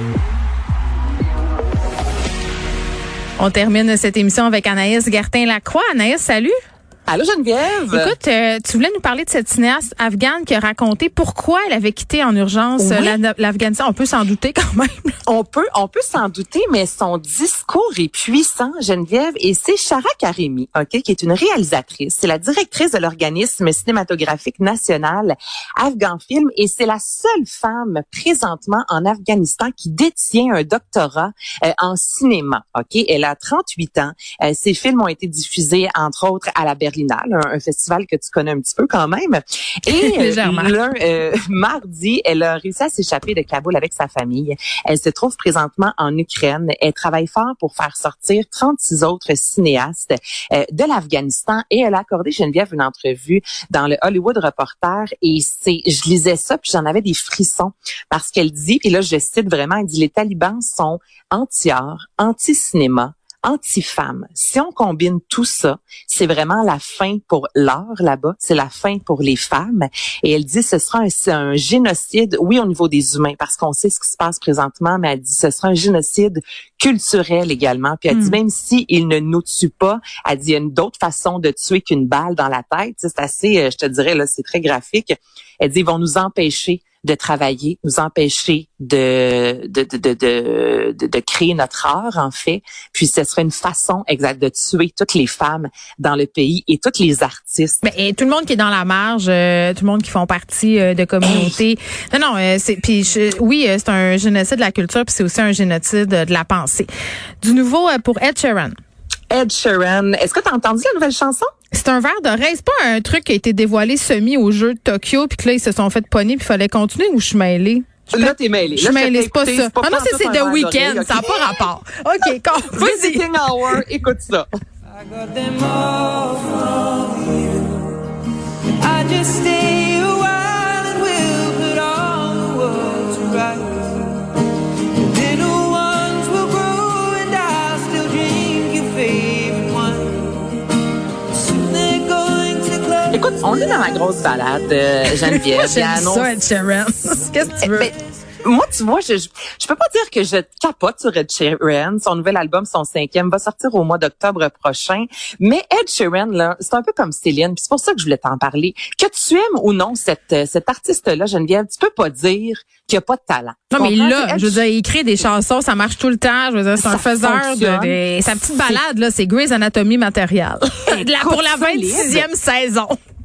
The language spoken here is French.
On termine cette émission avec Anaïs Gertin-Lacroix. Anaïs, salut. Allô Geneviève? Écoute, euh, tu voulais nous parler de cette cinéaste afghane qui a raconté pourquoi elle avait quitté en urgence euh, Oui. l'Afghanistan. On peut s'en douter quand même. On peut, on peut s'en douter, mais son discours est puissant, Geneviève, et c'est Shara Karimi, ok, qui est une réalisatrice. C'est la directrice de l'organisme cinématographique national Afghan Film, et c'est la seule femme présentement en Afghanistan qui détient un doctorat euh, en cinéma, ok. Elle a 38 ans. Euh, ses films ont été diffusés, entre autres, à la Berlinale, un, un festival que tu connais un petit peu quand même. Et euh, Légèrement. euh, mardi, elle a réussi à s'échapper de Kaboul avec sa famille. Elle se trouve présentement en Ukraine. Elle travaille fort pour faire sortir 36 autres cinéastes euh, de l'Afghanistan et elle a accordé Geneviève une entrevue dans le Hollywood Reporter et c'est, je lisais ça puis j'en avais des frissons parce qu'elle dit, et là je cite vraiment, elle dit les talibans sont anti-art, anti-cinéma, anti-femme. Si on combine tout ça, c'est vraiment la fin pour l'art là-bas, c'est la fin pour les femmes. Et elle dit ce sera un, génocide, oui, au niveau des humains, parce qu'on sait ce qui se passe présentement, mais elle dit ce sera un génocide culturel également. Puis elle dit Hmm. même si il ne nous tue pas, elle dit il y a une d'autres façons de tuer qu'une balle dans la tête. C'est assez, euh, je te dirais là, c'est très graphique. Elle dit ils vont nous empêcher de travailler, nous empêcher de de, de, de, de, de- créer notre art, en fait. Puis ce serait une façon exacte de tuer toutes les femmes dans le pays et toutes les artistes. Mais et tout le monde qui est dans la marge, euh, tout le monde qui font partie euh, de communautés. Non, non, euh, c'est puis je- oui, euh, c'est un génocide de la culture, puis c'est aussi un génocide euh, de la pensée. Du nouveau euh, pour Ed Sheeran. Ed Sheeran, est-ce que tu as entendu la nouvelle chanson? C'est un verre d'oreille. C'est pas un truc qui a été dévoilé semi au jeu de Tokyo, puis que là, ils se sont fait pogner, puis il fallait continuer ou je suis mêlée? Là, t'es mêlé. Je suis mêlée, c'est pas ça. Ah non, c'est The Weeknd, ça n'a pas rapport. OK, quand, vas-y. Visiting Hour, écoute ça. I got them all from you. I just est dans la grosse balade, euh, Geneviève. J'aime annonce- ça, Ed Sheeran. Qu'est-ce que tu veux? Ben, moi, tu vois, je, je je peux pas dire que je capote sur Ed Sheeran. Son nouvel album, son cinquième, va sortir au mois d'octobre prochain. Mais Ed Sheeran, là, c'est un peu comme Céline. puis C'est pour ça que je voulais t'en parler. Que tu aimes ou non cette, euh, cet artiste-là, Geneviève, tu peux pas dire qu'il a pas de talent. Non, mais là, je veux dire, il écrit des chansons, ça marche tout le temps. Je veux dire, c'est un faiseur de, sa petite balade, là, c'est Grey's Anatomy matériel. La- pour la solide. 26e saison.